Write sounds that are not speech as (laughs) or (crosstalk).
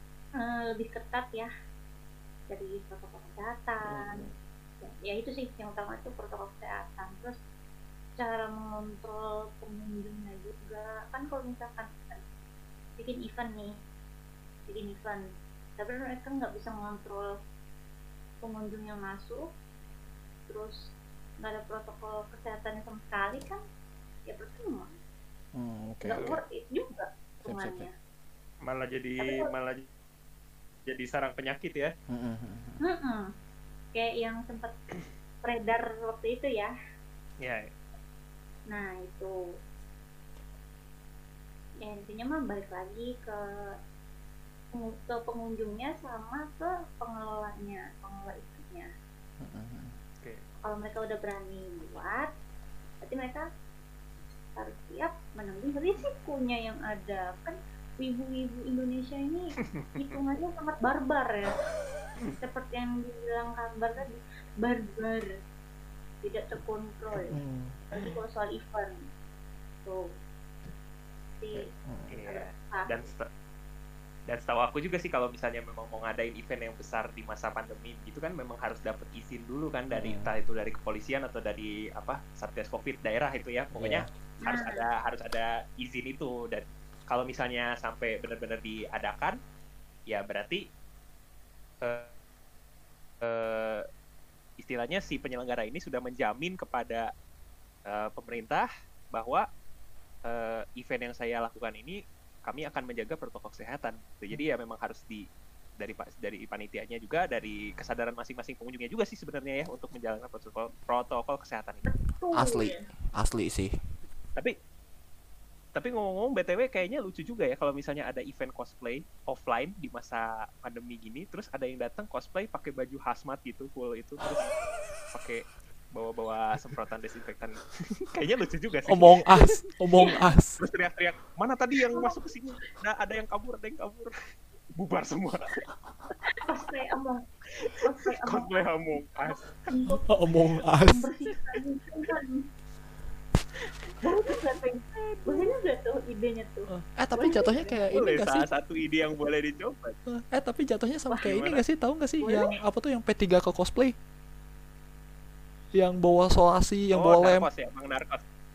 eh, lebih ketat ya dari protokol kesehatan. Ya, ya itu sih yang utama itu protokol kesehatan. Terus cara mengontrol pengunjungnya juga kan kalau misalkan bikin event nih bikin event tapi mereka nggak bisa mengontrol pengunjung yang masuk terus nggak ada protokol kesehatan sama sekali kan ya percuma Hmm, oke nggak oke. worth it juga hitungannya Malah jadi Tapi kalau- malah jadi sarang penyakit ya. Hmm, hmm, hmm. Mm-mm. kayak yang sempat beredar waktu itu ya Ya, nah itu. Ya intinya mah balik lagi ke ke pengunjungnya sama ke pengelolanya pengelola hmm, hmm. kalau mereka udah berani buat berarti mereka harus siap menanggung risikonya yang ada. Kan ibu-ibu Indonesia ini (laughs) hitungannya sangat barbar ya. Seperti yang dibilang kabar tadi barbar tidak terkontrol Hmm, tapi kalau soal event tuh si hmm. iya. ah, Dan dan setahu aku juga sih kalau misalnya memang mau ngadain event yang besar di masa pandemi gitu kan memang harus dapat izin dulu kan dari Hmm. entah itu dari kepolisian atau dari apa satgas covid daerah itu ya pokoknya harus Nah. ada harus ada izin itu dan kalau misalnya sampai benar-benar diadakan ya berarti eh, eh, istilahnya si penyelenggara ini sudah menjamin kepada eh, pemerintah bahwa eh, event yang saya lakukan ini kami akan menjaga protokol kesehatan. Gitu. Jadi ya memang harus di dari dari panitianya juga dari kesadaran masing-masing pengunjungnya juga sih sebenarnya ya untuk menjalankan protokol protokol kesehatan ini. Asli. Asli sih. Tapi tapi ngomong-ngomong BTW kayaknya lucu juga ya kalau misalnya ada event cosplay offline di masa pandemi gini terus ada yang datang cosplay pakai baju hazmat gitu full itu terus pakai bawa-bawa semprotan desinfektan. (laughs) kayaknya lucu juga sih. Omong as, omong as. Terus teriak-teriak, "Mana tadi yang masuk ke sini? Nah, ada yang kabur, ada yang kabur." Bubar semua. cosplay among cosplay Us. untuk Omong as. Tuh bagus gak tuh idenya tuh Eh tapi jatuhnya kayak ini gak sih? salah satu ide yang boleh dicoba. Eh tapi jatuhnya sama Wah, kayak ini gak sih? Tahu gak sih Boleh. yang apa tuh yang P3 ke cosplay? Yang bawa solasi, yang oh, bawa lem. Narkos ya, Mang Darkos.